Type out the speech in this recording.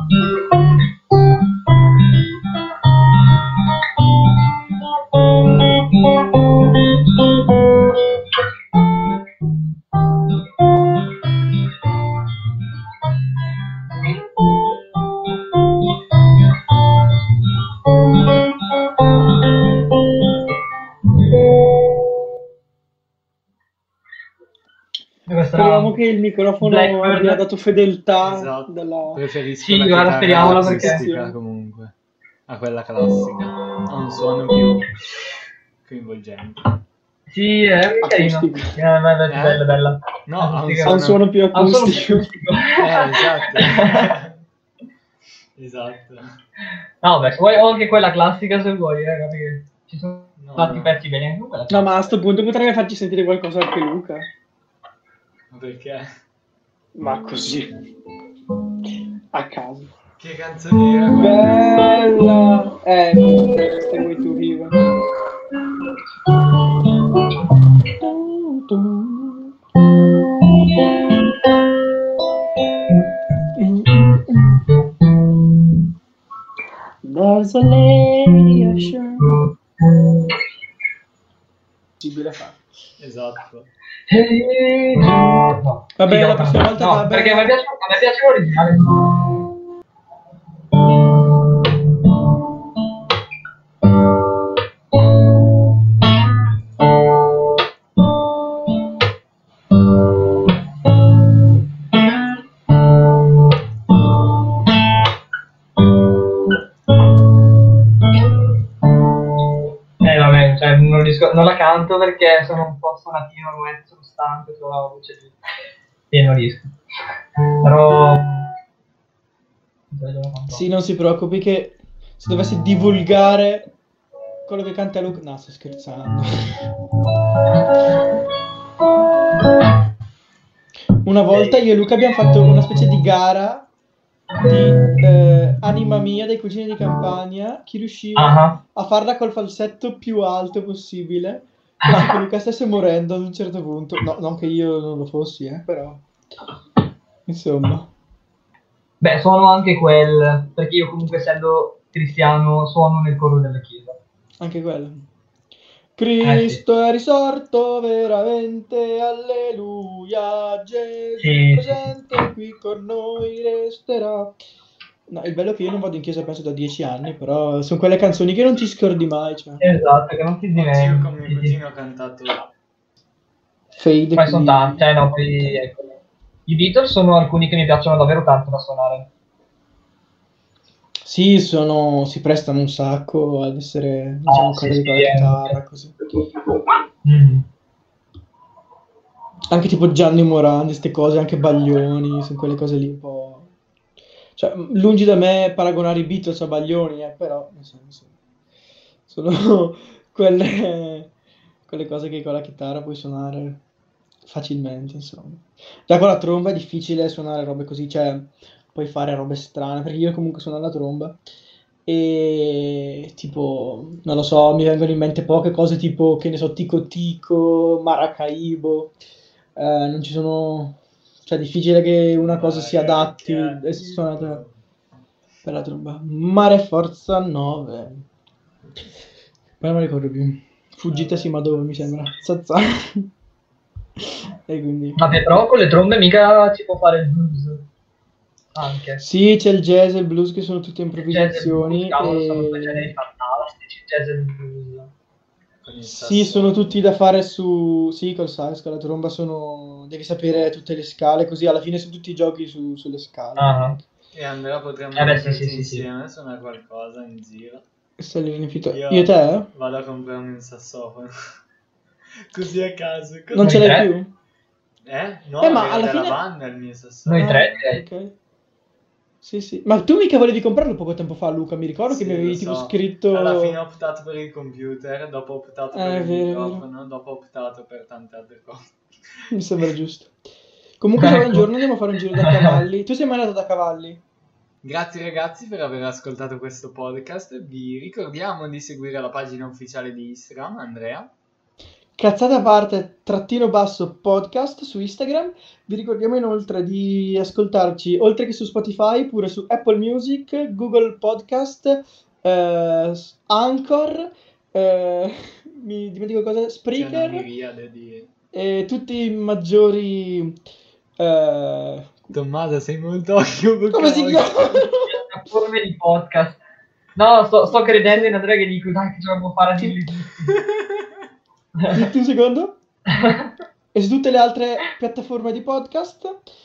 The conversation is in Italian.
Questa Speriamo che il microfono Blackbird. abbia dato fedeltà. Esatto. della- Preferisco Sì, la guarda, chitarra speriamola perché- acustica, comunque a quella classica. Ha un suono più coinvolgente. Sì, è carino. Acustico. Eh, bella, Eh? bella, bella. No, ha un Acustico. Ha un sono- suono più Ha un suono più acustico. acustico. Eh, esatto. esatto. No, beh, se vuoi ho anche quella classica se vuoi, ragazzi. che Ci sono No, tanti no. pezzi bene anche quella. No, ma a sto punto potrebbe farci sentire qualcosa anche Luca. Ma perché? Ma così. A caso. Che canzone era quella? Bella! Eh, Stay Way to Viva. There's a lady ocean. Possibile fare. Esatto. Eh, No. Va bene, Sì, la no, prossima volta no, va bene. Perché mi piace, mi piace l'originale. Eh vabbè, cioè, non, riesco- non la canto perché sono un po' sonatino, come sono stanco, sono la voce giù. E non riesco. Però... Sì, non si preoccupi che se dovessi divulgare quello che canta Luca... No, sto scherzando. Una volta io e Luca abbiamo fatto una specie di gara di eh, Anima Mia dei Cugini di Campania, chi riusciva Ah, a farla col falsetto più alto possibile. Così che Luca stesse morendo ad un certo punto. No, non che io non lo fossi, eh, però... Insomma. Beh, suono anche quel, perché io comunque essendo cristiano suono nel coro della chiesa. Anche Ah, quello. Cristo è risorto veramente, alleluia, Gesù Sì, sì, presente qui con noi resterà. No, il bello è che io non vado in chiesa penso da dieci anni, però sono quelle canzoni che non ti scordi mai, cioè. Esatto, che non ti Io dimentichi. con mio cugino ho cantato Fade Poi sono qui. tanti, eh, no, poi, ecco. I Beatles sono alcuni che mi piacciono davvero tanto da suonare. Sì, sono, si prestano un sacco ad essere, Ah, diciamo, sì, cose sì, con la eh. chitarra, così. Mm. Anche tipo Gianni Morandi, queste cose, anche Baglioni, sono quelle cose lì un po'... Cioè, lungi da me paragonare i Beatles a Baglioni, eh, però, nel senso, sono quelle, quelle cose che con la chitarra puoi suonare facilmente, insomma. Già con la tromba è difficile suonare robe così, cioè, puoi fare robe strane, perché io comunque suono la tromba e tipo, non lo so, mi vengono in mente poche cose tipo, che ne so, Tico Tico, Maracaibo, eh, non ci sono... Cioè, è difficile che una Ah, cosa si adatti e si suona per la tromba. Mare Forza 9. Poi non mi ricordo più. Fuggite sì, ma dove mi sembra. Zazza. e quindi... Vabbè, però con le trombe mica si può fare il blues. Anche. Sì, c'è il jazz e il blues che sono tutte Jazz e improvvisazioni. blues, cavolo, e- Cioè, diciamo, sono due generi fantastici. cioè, Jazz e blues. con il Sì, sasso. sono tutti da fare su... Sì, col sax, con la tromba sono... Devi sapere tutte le scale, così alla fine sono tutti giochi su- sulle scale. Ah, E Andrea potremmo Eh beh, sì, metterci sì, sì, sì. insieme suonare qualcosa in giro. Se le rifiuto- Io- Io e te? Vado a comprarmi un sassofono. Così a caso. così- Non ce Noi l'hai tre? più? Eh? No, Eh, ma avevo alla della fine- banda il mio sassofono. Noi Ah, tre, direi. ok. Sì, sì. Ma tu mica volevi comprarlo poco tempo fa, Luca? Mi ricordo Sì, che mi avevi lo tipo so. scritto... Alla fine ho optato per il computer, dopo ho optato Eh, per il vero, vero. microfono, dopo ho optato per tante altre cose. Mi sembra giusto. Comunque, allora un giorno andiamo a fare un giro da cavalli. Tu sei mai andato da cavalli? Grazie ragazzi per aver ascoltato questo podcast. Vi ricordiamo di seguire la pagina ufficiale di Instagram, Andrea. Cazzata a parte, trattino basso podcast su Instagram. Vi ricordiamo inoltre di ascoltarci oltre che su Spotify, pure su Apple Music, Google Podcast, eh, Anchor, eh, mi dimentico cosa, C'è una Spreaker miriade di... e tutti i maggiori... eh, Tommaso, sei molto occhio con come si cavolo. chiamano? Forme di podcast. No, sto, sto credendo in Andrea che dico, dai, che ce la può fare a dirli tutti. Zitti un secondo. e su tutte le altre piattaforme di podcast.